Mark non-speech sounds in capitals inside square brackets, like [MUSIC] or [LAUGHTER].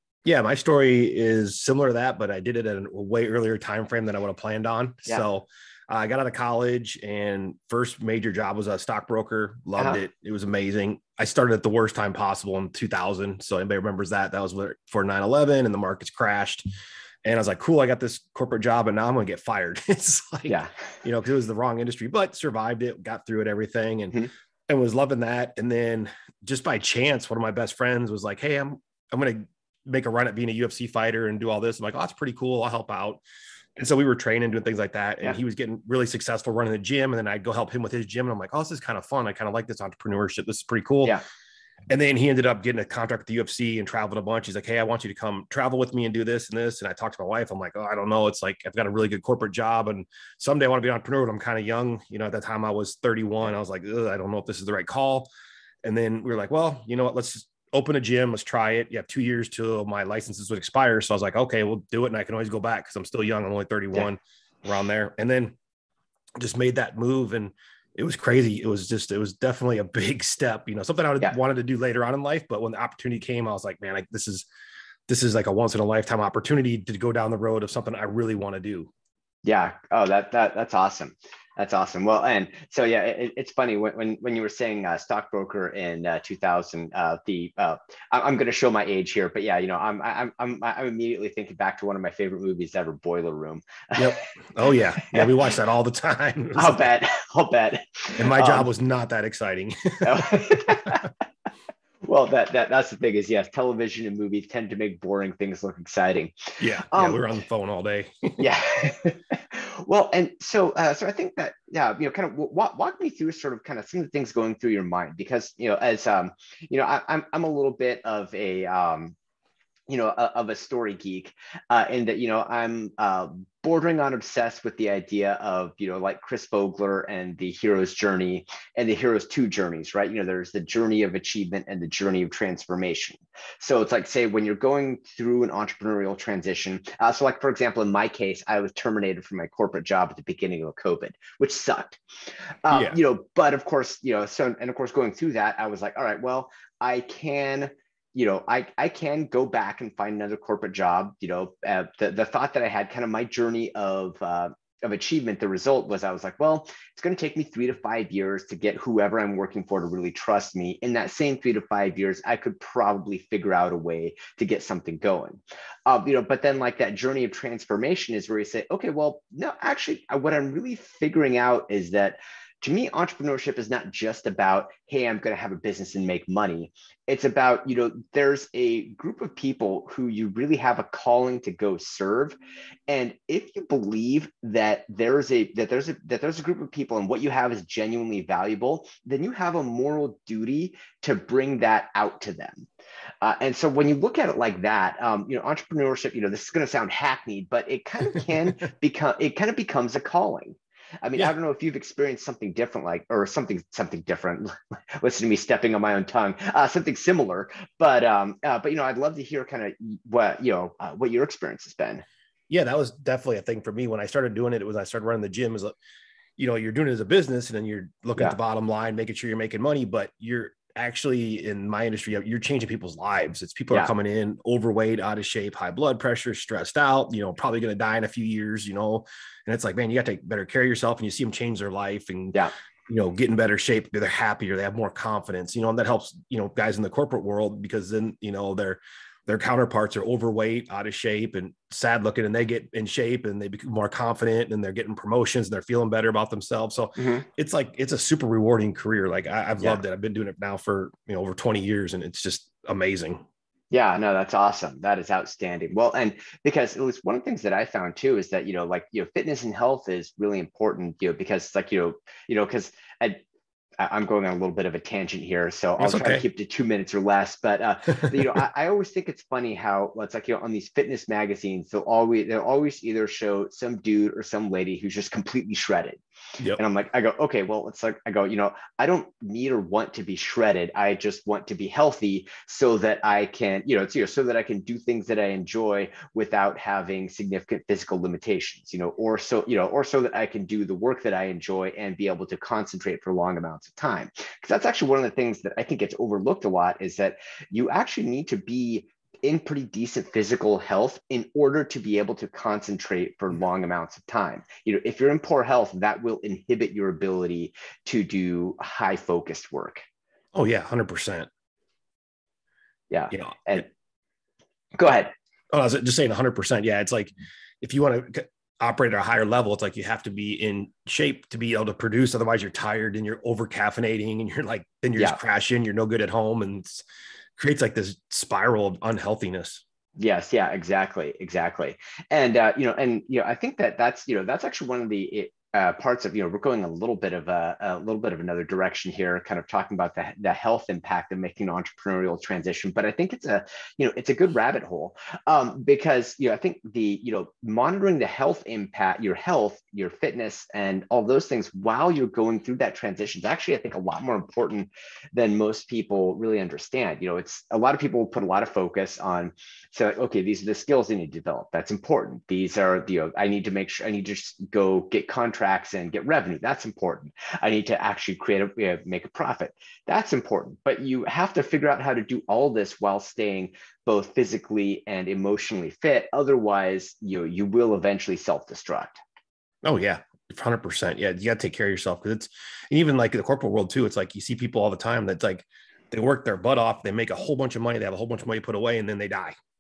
Yeah, my story is similar to that, but I did it at a way earlier time frame than I would have planned on. Yeah. So uh, I got out of college and first major job was a stockbroker. Loved uh-huh. it. It was amazing. I started at the worst time possible in 2000. So anybody remembers that? That was for 9/11 and the markets crashed. And I was like, cool, I got this corporate job and now I'm going to get fired. [LAUGHS] it's like, yeah, you know, because it was the wrong industry, but survived it, got through it, everything, and mm-hmm. and was loving that. And then just by chance, one of my best friends was like, hey, I'm I'm going to make a run at being a UFC fighter and do all this. I'm like, oh, that's pretty cool. I'll help out. And so we were training, doing things like that. And yeah. he was getting really successful running the gym. And then I'd go help him with his gym. And I'm like, oh, this is kind of fun. I kind of like this entrepreneurship. This is pretty cool. Yeah. And then he ended up getting a contract with the UFC and traveled a bunch. He's like, Hey, I want you to come travel with me and do this and this. And I talked to my wife. I'm like, Oh, I don't know. It's like, I've got a really good corporate job and someday I want to be an entrepreneur, but I'm kind of young. You know, at that time I was 31. I was like, I don't know if this is the right call. And then we were like, well, you know what? Let's open a gym. Let's try it. You have two years till my licenses would expire. So I was like, okay, we'll do it. And I can always go back because I'm still young. I'm only 31 yeah. around there. And then just made that move and it was crazy. It was just, it was definitely a big [LAUGHS] step, you know, something I would, yeah. wanted to do later on in life. But when the opportunity came, I was like, man, like this is, this is like a once in a lifetime opportunity to go down the road of something I really want to do. Yeah. Oh, that, that, that's awesome. That's awesome. Well, and so yeah, it, it's funny when, when when you were saying uh, stockbroker in uh, 2000. Uh, the uh, I'm going to show my age here, but yeah, you know, I'm I'm I'm I'm immediately thinking back to one of my favorite movies ever, Boiler Room. Yep. Oh yeah, yeah. We watch that all the time. [LAUGHS] I'll bet. I'll bet. And my job um, was not that exciting. [LAUGHS] [LAUGHS] well that, that that's the thing is yes television and movies tend to make boring things look exciting. Yeah, um, yeah we're on the phone all day. [LAUGHS] Yeah. [LAUGHS] Well and so uh, so i think that yeah you know kind of walk, walk me through sort of kind of some of the things going through your mind because you know as um you know I, I'm, I'm a little bit of a um you know, of a story geek, uh, and that you know I'm uh, bordering on obsessed with the idea of you know like Chris Vogler and the hero's journey and the hero's two journeys, right? You know, there's the journey of achievement and the journey of transformation. So it's like say when you're going through an entrepreneurial transition. Uh, so like for example, in my case, I was terminated from my corporate job at the beginning of COVID, which sucked. Uh, yeah. You know, but of course, you know, so and of course going through that, I was like, all right, well, I can you know, I, I can go back and find another corporate job. You know, uh, the, the thought that I had kind of my journey of, uh, of achievement, the result was I was like, well, it's going to take me three to five years to get whoever I'm working for to really trust me. In that same three to five years, I could probably figure out a way to get something going. Uh, you know, but then like that journey of transformation is where you say, okay, well, no, actually, what I'm really figuring out is that to me entrepreneurship is not just about hey i'm going to have a business and make money. It's about you know there's a group of people who you really have a calling to go serve. And if you believe that there's a that there's a that there's a group of people and what you have is genuinely valuable then you have a moral duty to bring that out to them. Uh, and so when you look at it like that, um, you know, entrepreneurship, you know, this is going to sound hackneyed, but it kind of can [LAUGHS] become, it kind of becomes a calling. I mean, yeah. I don't know if you've experienced something different, like or something something different. [LAUGHS] Listen to me stepping on my own tongue, uh, something similar. But um, uh, but you know, I'd love to hear kind of what you know uh, what your experience has been. Yeah, that was definitely a thing for me when I started doing it. It was I started running the gym. Is like, you know, you're doing it as a business and then you're looking yeah. at the bottom line, making sure you're making money, but you're actually in my industry, you're changing people's lives. It's people yeah. are coming in overweight, out of shape, high blood pressure, stressed out, you know, probably going to die in a few years, you know, and it's like, man, you got to take better care of yourself and you see them change their life and, yeah. you know, get in better shape. They're happier. They have more confidence, you know, and that helps, you know, guys in the corporate world because then, you know, they're, their counterparts are overweight, out of shape, and sad looking, and they get in shape and they become more confident and they're getting promotions and they're feeling better about themselves. So mm-hmm. it's like it's a super rewarding career. Like I, have yeah. loved it. I've been doing it now for you know over 20 years, and it's just amazing. Yeah, no, that's awesome. That is outstanding. Well, and because it was one of the things that I found too is that you know, like you know, fitness and health is really important. You know, because like you know, you know, because I'm going on a little bit of a tangent here, so I'll try okay. to keep to two minutes or less. But uh, [LAUGHS] you know, I, I, always think it's funny how it's like you know on these fitness magazines, they'll always they'll always either show some dude or some lady who's just completely shredded, Yep. And I'm like, I go, okay, well, it's like, I go, you know, I don't need or want to be shredded. I just want to be healthy so that I can, you know, you know, so that I can do things that I enjoy without having significant physical limitations, you know, or so, you know, or so that I can do the work that I enjoy and be able to concentrate for long amounts of time. Because that's actually one of the things that I think gets overlooked a lot is that you actually need to be in pretty decent physical health in order to be able to concentrate for long amounts of time. You know, if you're in poor health, that will inhibit your ability to do high focused work. Oh yeah, hundred percent. Yeah. You know, and go ahead. Oh, I was just saying hundred percent. Yeah. It's like, if you want to operate at a higher level, it's like you have to be in shape to be able to produce. Otherwise you're tired and you're over caffeinating and you're like, then you're yeah. just crashing. You're no good at home. And it's, creates like this spiral of unhealthiness. Yes. Yeah exactly. Exactly. And uh, you know and you know i think that that's you know that's actually one of the uh, parts of you know we're going a little bit of a, a, little bit of another direction here kind of talking about the, the health impact of making an entrepreneurial transition but i think it's a you know it's a good rabbit hole um, because you know i think the you know monitoring the health impact your health your fitness and all those things while you're going through that transition is actually i think a lot more important than most people really understand. You know it's a lot of people put a lot of focus on so okay these are the skills they need to develop. That's important. These are you know i need to make sure i need to just go get contracts contracts and get revenue. That's important. I need to actually create a you know, make a profit. That's important. But you have to figure out how to do all this while staying both physically and emotionally fit. Otherwise, you you will eventually self-destruct. Oh yeah, hundred percent. Yeah, you got to take care of yourself because it's even like in the corporate world too. It's like you see people all the time that's like they work their butt off, they make a whole bunch of money, they have a whole bunch of money put away, and then they die